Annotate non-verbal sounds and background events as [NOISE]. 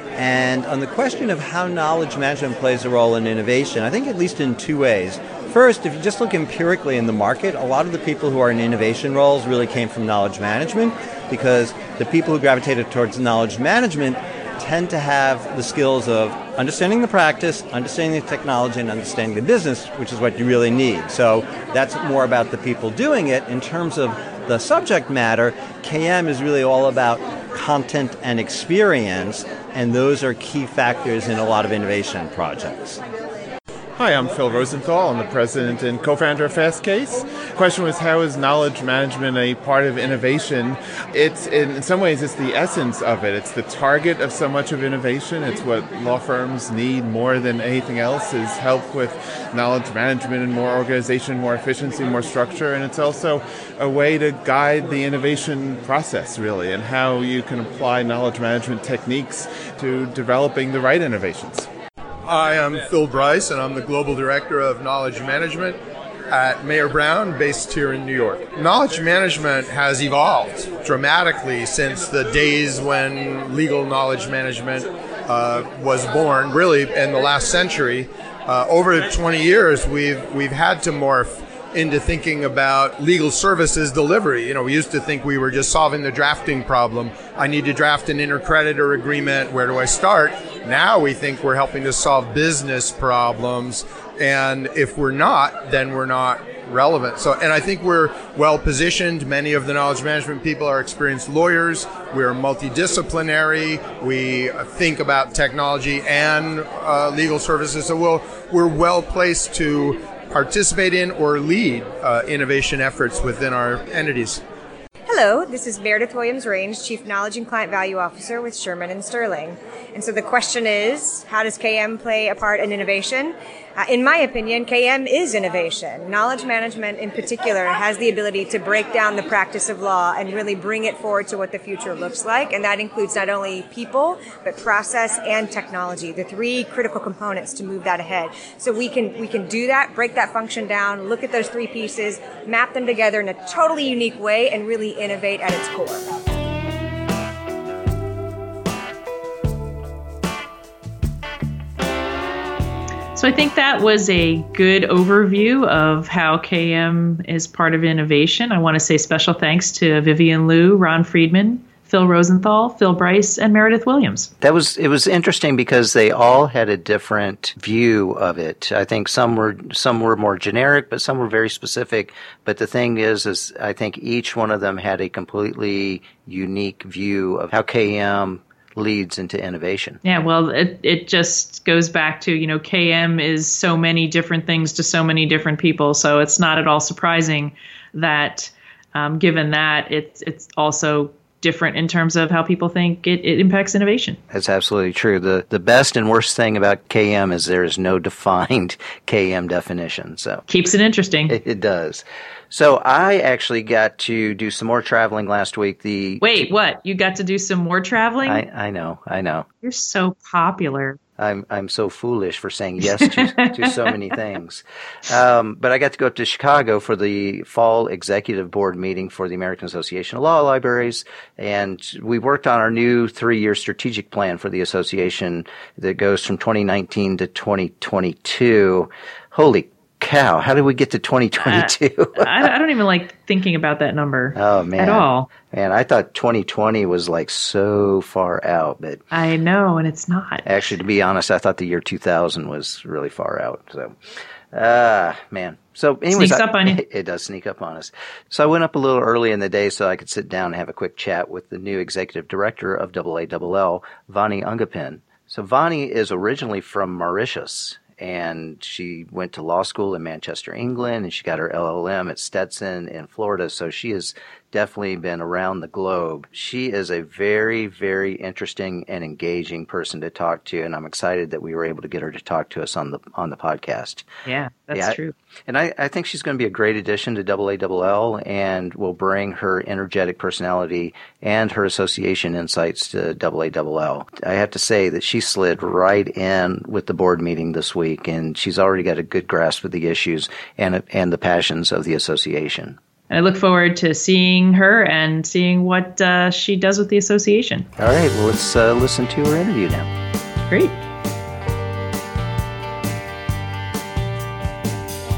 And on the question of how knowledge management plays a role in innovation, I think at least in two ways. First, if you just look empirically in the market, a lot of the people who are in innovation roles really came from knowledge management because the people who gravitated towards knowledge management tend to have the skills of understanding the practice, understanding the technology, and understanding the business, which is what you really need. So that's more about the people doing it. In terms of the subject matter, KM is really all about content and experience, and those are key factors in a lot of innovation projects. Hi, I'm Phil Rosenthal. I'm the president and co-founder of Fastcase. The question was how is knowledge management a part of innovation? It's in some ways it's the essence of it. It's the target of so much of innovation. It's what law firms need more than anything else is help with knowledge management and more organization, more efficiency, more structure, and it's also a way to guide the innovation process really and how you can apply knowledge management techniques to developing the right innovations. Hi, I'm Phil Bryce, and I'm the Global Director of Knowledge Management at Mayer Brown, based here in New York. Knowledge management has evolved dramatically since the days when legal knowledge management uh, was born, really in the last century. Uh, over 20 years, we've, we've had to morph into thinking about legal services delivery. You know, we used to think we were just solving the drafting problem. I need to draft an intercreditor agreement. Where do I start? Now we think we're helping to solve business problems. And if we're not, then we're not relevant. So, and I think we're well positioned. Many of the knowledge management people are experienced lawyers. We're multidisciplinary. We think about technology and uh, legal services. So we'll, we're well placed to participate in or lead uh, innovation efforts within our entities. Hello, this is Meredith Williams Range, Chief Knowledge and Client Value Officer with Shearman and Sterling. And so the question is, how does KM play a part in innovation? Uh, in my opinion, KM is innovation. Knowledge management in particular has the ability to break down the practice of law and really bring it forward to what the future looks like. And that includes not only people, but process and technology, the three critical components to move that ahead. So we can, we can do that, break that function down, look at those three pieces, map them together in a totally unique way and really innovate at its core. So I think that was a good overview of how KM is part of innovation. I want to say special thanks to Vivian Liu, Ron Friedmann, Phil Rosenthal, Phil Bryce, and Meredith Williams. That was it was interesting because they all had a different view of it. I think some were some were more generic, but some were very specific. But the thing is, is I think each one of them had a completely unique view of how KM leads into innovation. Yeah, well, it, it just goes back to, you know, KM is so many different things to so many different people. So it's not at all surprising that, um, given that, it's, it's also different in terms of how people think it, it impacts innovation. That's absolutely true. The the best and worst thing about KM is there is no defined [LAUGHS] KM definition. So keeps it interesting. It, [LAUGHS] it does. So I actually got to do some more traveling last week. The wait, what? You got to do some more traveling? I, I know, I know. You're so popular. I'm I'm so foolish for saying yes to, to so many [LAUGHS] things. Um, but I got to go up to Chicago for the fall executive board meeting for the American Association of Law Libraries, and we worked on our new three-year strategic plan for the association that goes from 2019 to 2022. Holy cow, how did we get to 2022? Uh, [LAUGHS] I, I, don't even like thinking about that number. [LAUGHS] Oh man, at all. Man, I thought 2020 was like so far out, but I know, and it's not. Actually, to be honest, I thought the year 2000 was really far out. So, ah, uh, man. So, anyways, sneaks up on you. [LAUGHS] It does sneak up on us. So, I went up a little early in the day so I could sit down and have a quick chat with the new executive director of AALL, Vani Ungapen. So, Vani is originally from Mauritius and she went to law school in Manchester, England, and she got her LLM at Stetson in Florida. So she has definitely been around the globe. She is a very, very interesting and engaging person to talk to, and I'm excited that we were able to get her to talk to us on the on the podcast. Yeah, that's yeah, true. And I, I think she's going to be a great addition to AALL and will bring her energetic personality and her association insights to AALL. I have to say that she slid right in with the board meeting this week, and she's already got a good grasp of the issues and and the passions of the association. I look forward to seeing her and seeing what uh, she does with the association. All right, well, let's uh, listen to her interview now. Great.